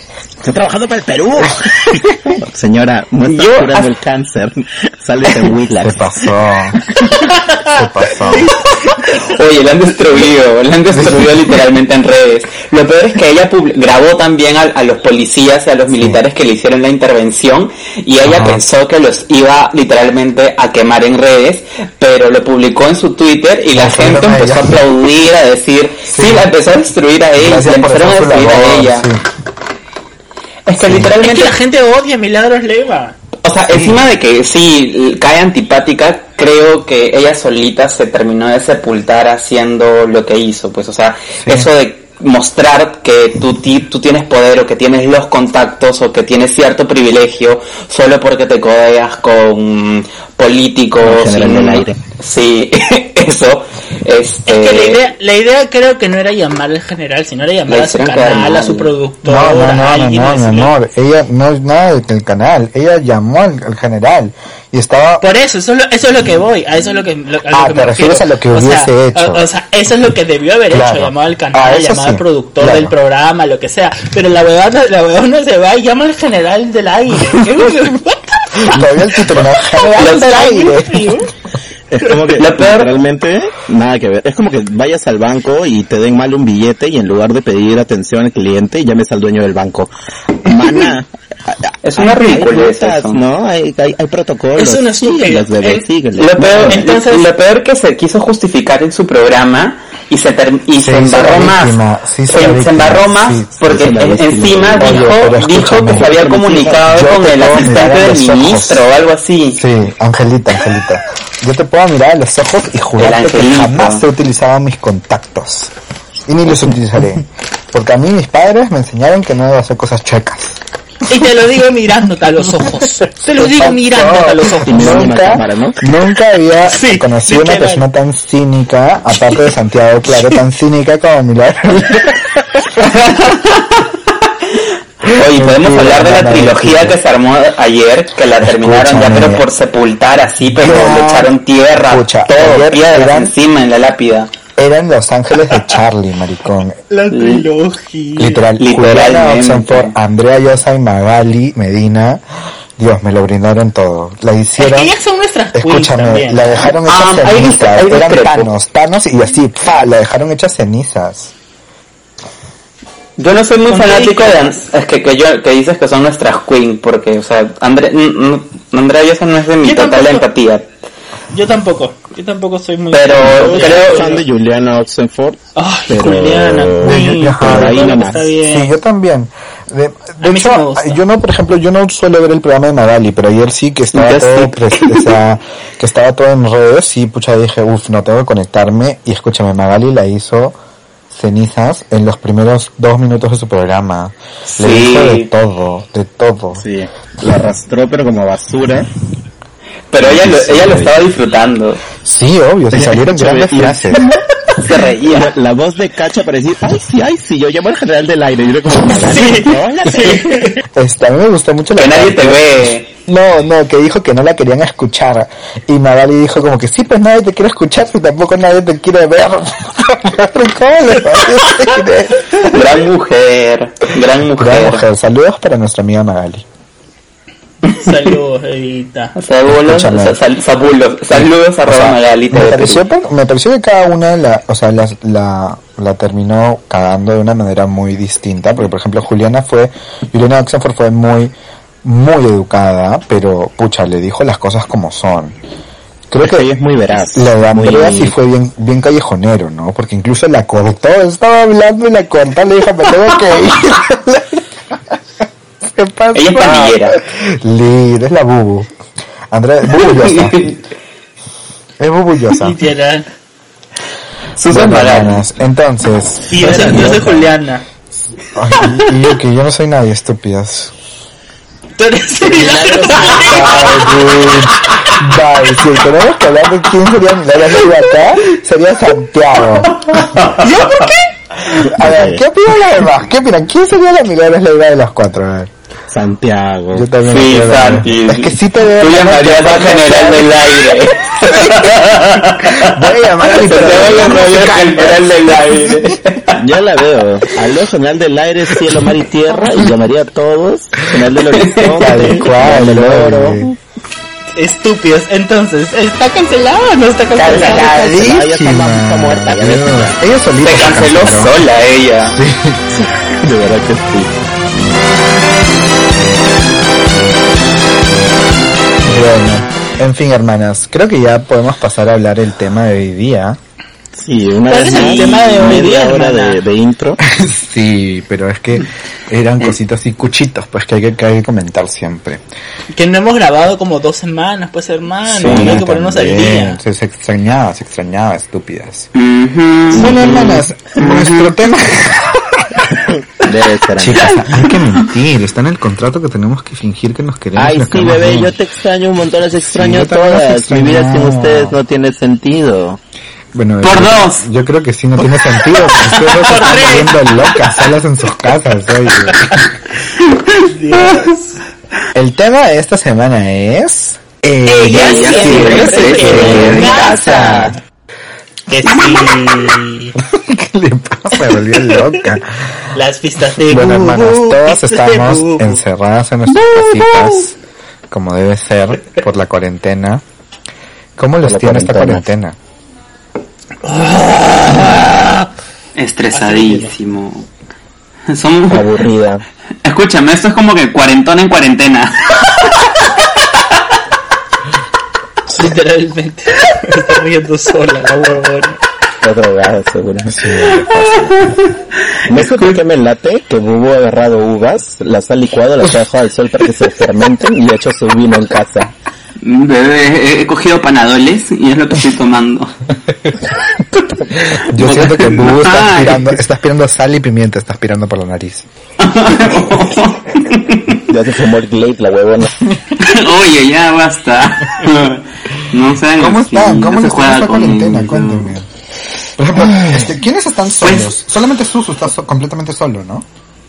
Estoy trabajando para el Perú. Señora, no está Yo- curando el cáncer. Sale de Se Willax. pasó. Se pasó. Oye, la han destruido, la han destruido literalmente en redes. Lo peor es que ella pub- grabó también a, a los policías y a los militares que le hicieron la intervención y ella Ajá. pensó que los iba literalmente a quemar en redes, pero lo publicó en su Twitter y la Ajá, gente ella. empezó a aplaudir, a decir, sí, la empezó a destruir a ella, la Gracias por empezaron a hacer su destruir a labor, ella. sí. Es que Es que literalmente la gente odia a Milagros Leva. O sea, encima de que sí cae antipática, creo que ella solita se terminó de sepultar haciendo lo que hizo. Pues, o sea, eso de mostrar que tú, ti- tú tienes poder o que tienes los contactos o que tienes cierto privilegio solo porque te codeas con políticos. Con general y- del aire. Sí, eso. Este, Que la Eh. idea, la idea creo que no era llamar al general, sino era llamar Le a su hicieron quedar canal, a su mal. productor, No, no, a no, no, alguien. no, así. mi amor. Ella no es nada del del canal. Ella llamó al, al general y estaba. Por eso, eso es, lo, eso es lo que voy, a eso es lo que, lo- a lo Ah, que te refieres refiero. a lo que O sea, hubiese hecho. O, o sea, eso es lo que debió haber Claro. hecho, llamar al Ah, canal, eso llamar sí, al productor claro. del programa, lo que sea. Pero la huevona, la huevona se va y llama al general del aire. Le vio el título, ¿no? General del aire. Es como que Lo peor- realmente nada que ver. Es como que vayas al banco y te den mal un billete y en lugar de pedir atención al cliente llames al dueño del banco. Mana, Es una hay- hay ridiculez rutas, eso. ¿no? Hay, hay, hay protocolos. Es una estupidez. Síguelos, bebé, Eh, síguelos. Lo peor, Entonces- lo peor que se quiso justificar en su programa y se, ter- y se, hizo embarró la más. víctima, se hizo se, la se víctima, embarró más sí, se porque hizo la en- víctima. encima Oye, pero dijo, dijo escúchame. que se había comunicado Yo con te el puedo mirar asistente a del los ojos. ministro o algo así. Sí, Angelita, Angelita. Yo te puedo mirar a los ojos y El jurar que angelito. jamás he utilizado mis contactos. Y ni los utilizaré. Porque a mí mis padres me enseñaron que no debo hacer cosas checas. y te lo digo mirándote a los ojos. Te lo digo mirándote a los ojos. Y me dan una Nunca, cámara, ¿no? nunca había Sí, conocido una literal. persona tan cínica, aparte de Santiago, claro, tan cínica como Milagro. Oye, podemos Sí, hablar de la la trilogía verdad. que se armó ayer, que la terminaron ya, Escúchame. pero por sepultar así, pero No. le echaron tierra, Escucha, todo, ayer piedras eran- encima en la lápida. Eran los ángeles de Charlie, maricón. La trilogía. Literal, Literalmente. Juliana Oxon por Andrea Llosa y Magali Medina. Dios, me lo brindaron todo. La Es hicieron... que ellas son nuestras queens Escúchame, también. la dejaron hecha Ah, ahí dice- cenizas. ahí Eran discrepo. Thanos, Thanos y así, pa, la dejaron hecha cenizas. Yo no soy muy ¿Con qué fanático de discrepas? es que, que yo que dices que son nuestras queen porque o sea Andre, n- n- Andrea Llosa no es de mi Yo total tampoco. empatía Yo tampoco, yo tampoco soy muy... Yo Pero creo- fan de Juliana Oxenford. Ay, pero- Juliana, uy, Ajá, pero ahí todo nomás. Está bien. Sí, yo también. De, de A mí sí me hecho, gusta. yo no, por ejemplo, yo no suelo ver el programa de Magali, pero ayer sí que estaba Yo todo, sí. pres- o sea, que estaba todo en redes y pucha dije, uff, no tengo que conectarme y escúchame, Magali la hizo cenizas en los primeros dos minutos de su programa. Le Sí. hizo de todo, de todo. Sí, la arrastró pero como basura. pero ella lo, ella lo estaba disfrutando Sí, obvio, sí, salieron grandes Y- frases. se reía La, la voz de Cacha parecía, ay sí, ay sí, yo llamo al general del aire. Y yo como, sí, Este, a mí me gustó mucho la que nadie te ve No, no, que dijo que no la querían escuchar. Y Magali dijo como que sí, pues nadie te quiere escuchar, si tampoco nadie te quiere ver. ¿Cómo le parece? gran mujer gran Gran mujer, mujer, saludos para nuestra amiga Magali. Saludos, Evita. Sabulos, Escúchame. sa- sal- sabulos. saludos O arroba sea, Magali me, TV. pareció, pa- me pareció que cada una la, o sea, la, la, la terminó cagando de una manera muy distinta, porque por ejemplo Juliana fue, Juliana Oxenford fue muy, muy educada, pero pucha, le dijo las cosas como son. Creo que es muy veraz. Lo de muy- Andrea sí fue bien, bien callejonero, ¿no? Porque incluso la cortó, estaba hablando y la cortó, le dijo, me tengo que ir. Se pasó. Ella es pandillera. Lindo, es la bubu. Andrea, bubu Llosa. Es bubu Llosa. Literal. Susan Bueno, Magal hermanas, Entonces, Y yo soy, yo soy Juliana. ay, y yo que yo no soy nadie, estúpidas. Tú eres Milagros Ay, dude. Bye, si tenemos que hablar de quién sería mi de acá, sería Santiago. ¿Yo por qué? A ver, ¿qué opinan las demás? ¿Qué opinan? ¿Quién sería la Milagros Leiva de los cuatro? A ver. Santiago. Yo también me Sí, quiero ver. Santi. Es que sí te veo. Tú llamarías al general del aire. Voy a llamar al Te voy a llamar al general del aire. Yo la veo. Aló, general del aire, cielo, mar y tierra. Y llamaría a todos. General del Tal horizonte. cual, general del oro. oye. Estúpidos. Entonces, ¿está cancelado o no está cancelado? Cancelado. Ah, ya está, ma- está muerta. Ya ves. Dios. Ella solita Se se canceló sola ella. De verdad que sí. Bueno, en fin, hermanas, creo que ya podemos pasar a hablar el tema de hoy día. Sí, una ¿Cuál vez es el más, tema de hoy media día, hora de, hermana? de intro. sí, pero es que eran cositas y cuchitos, pues que hay que, que hay que comentar siempre. Que no hemos grabado como dos semanas, pues hermano. hay que ponernos al también. día. Se, se extrañaba, se extrañaba, estúpidas. Ujú. Bueno, hermanas, nuestro tema... Debe ser. Chicas, hay que mentir, está en el contrato que tenemos que fingir que nos queremos. y Ay, nos sí, queremos bebé, bien. yo te extraño un montón, las extraño yo a también las todas. Mi vida sin extrañaba. ustedes no tiene sentido. Bueno, Por yo, dos. Yo creo que sí, no tiene sentido. porque Ustedes dos se están volviendo locas, solas en sus casas. oye. El tema de esta semana es... Ella Ella siempre se queda en casa. Que sí. ¿Qué le pasa? Se volvió loca. Las pistas de Bueno, Google, hermanas, todas pistas de estamos Google. encerradas en nuestras casitas, como debe ser, por la cuarentena. ¿Cómo los la tiene esta cuarentena. cuarentena? Estresadísimo. Somos... Aburrida. Escúchame, esto es como que cuarentón en cuarentena. Literalmente. Me está riendo sola, la huevona. Está drogada, seguro. ¿No es que me late que Bubu ha agarrado uvas, las ha licuado, las ha dejado al sol para que se fermenten y ha hecho su vino en casa? Bebé, he cogido panadoles y es lo que estoy tomando. Yo siento que Bubu está Ay. aspirando, está aspirando sal y pimienta, está aspirando por la nariz. Ya se fumó el Glade, la huevona. Oye, ya basta. No sean ¿Cómo así, están? no ¿Cómo se les juega está esta con cuarentena? ello. Cuéntenme. Por ejemplo, este, ¿quiénes están solos? Solamente Susu está so- completamente solo, ¿no?